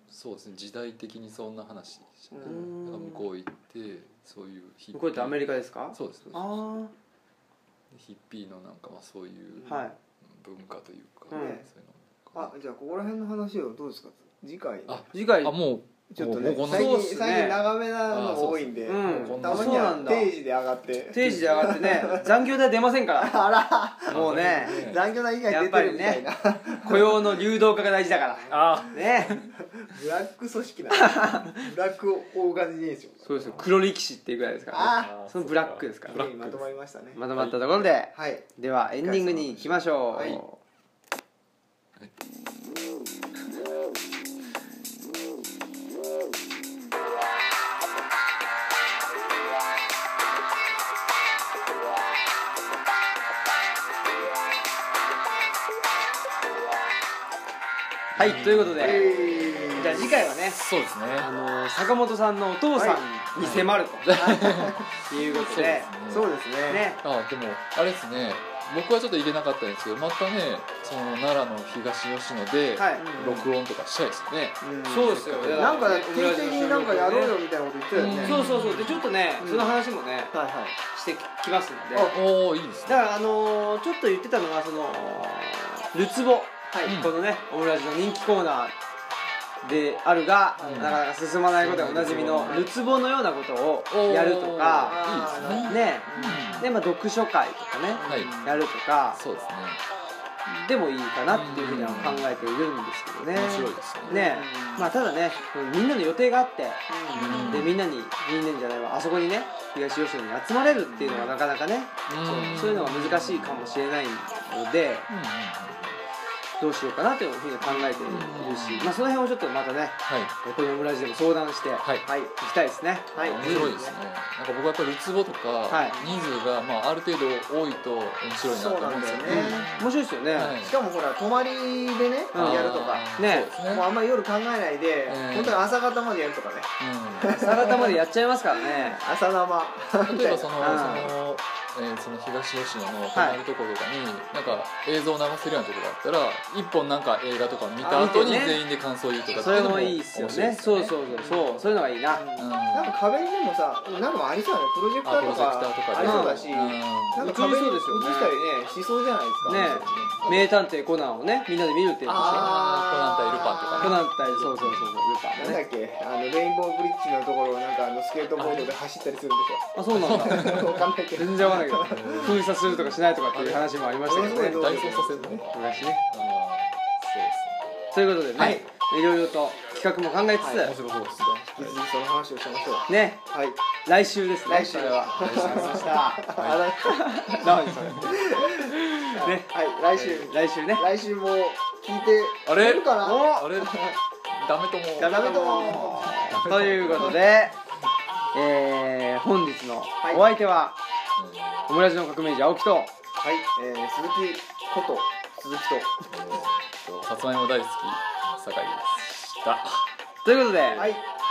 そうですね時代的にそんな話でしたねうだんから向こう行ってそういうヒ向こうってアメリカですかそうですそうですああヒッピーのなんかまあそういううんはい文化というか、うんそういうのあじゃあここら辺の話をどうですか次回あ次回あもうちょっともねうこんな最そうっ近すね最近長めなのが多いんであーそうそううんたまにそうはなんだ定時で上がって定時で上がって ね残業代出ませんからあもうねら残業代以外出てるみたいな雇用の流動化が大事だから あねブラック 組織だブラックオーガニゼーションそうですよ黒力士っていうぐらいですから、ね、あそのブラックですからブラックまとまりましたねまとまったところで、はいではエンディングに行きましょう、はいはいということで、えじゃあ次回はねそうですねあの坂本さんのお父さんに迫ると、 い、うこそとでうですーねそうですねねあでもあれですね僕はちょっと行けなかったんですけどまたねその奈良の東吉野ではい録音とかしたいですね、うんそうですよなんか定期的になんかやろうよみたいなこと言ってたよねうんそうそうそうでちょっとね、うんその話もねはいはいしてきますんであだかおおいいですねらあのーちょっと言ってたのがそのルツボ、いこのねオムラジの人気コーナーであるが、うんなかなか進まないことでおなじみのはいルツボのようなことをやるとかおーいいですねねうんで、まあ、読書会とかね、はいやるとかそうですねでもいいかなっていうふうには考えているんですけどね面白いですねねうんまあただねみんなの予定があってうんでみんなにみんなにじゃないわあそこにね東吉野に集まれるっていうのはなかなかねうんそういうのが難しいかもしれないのでうんうんうんどうしようかなというふうに考えているしまあその辺をちょっとまたねはいこのオムラジでも相談してはいはい行きたいですねはい面白いですね。なんか僕はやっぱりルツボとか、はい人数がまあある程度多いと面白いなと思うんですよそねうなんだよね。面白いですよねはいしかもほら泊まりでねうんやるとかあーねそうですもうあんまり夜考えないでうん本当に朝方までやるとかね朝方までやっちゃいますからね朝生うん み例えたばいなそのそあーの。えー、その東吉野の隣のところとかに、なんか映像を流せるようなところがあったら一本なんか映画とか見た後にあ見てね全員で感想を言うとかってそいれうのももいいっ面すよ白いですねそうそうそうそうそういうのがいいなうんなんか壁にでもさなんかありそうだねプロジェクタあプーロとジェクターとかかあでりそうだしうんなんか壁映りそうに映ですよねしたりねしそうじゃないですかね名探偵コナンをねみんなで見るっていう話あーコナン対ルパンとかねコナン対そうそうそうそうルパンなねんだっけあのレインボーブリッジのところをなんかあのスケートボードで走ったりす るんあそうなんだでしょわかんないけど 全然わかんないけど封鎖するとかしないとかっていう話もありましたけどねあれ大すごい捜査線とか、昔ねあーとそうですねいうことでね、はいい、ろいろと企画も考えつつ、面白そうですね引き続きその話をしましょうねはい来週ですね来週それは来週でしたあら何それねはい来週来週ね来週も聞いてあれくるかなあれダメともダメともということで、えー、本日のお相手は、オムラジの革命児青木とはい、えー、鈴木こと鈴木とさつまいも大好き酒井でしたということで、はいえー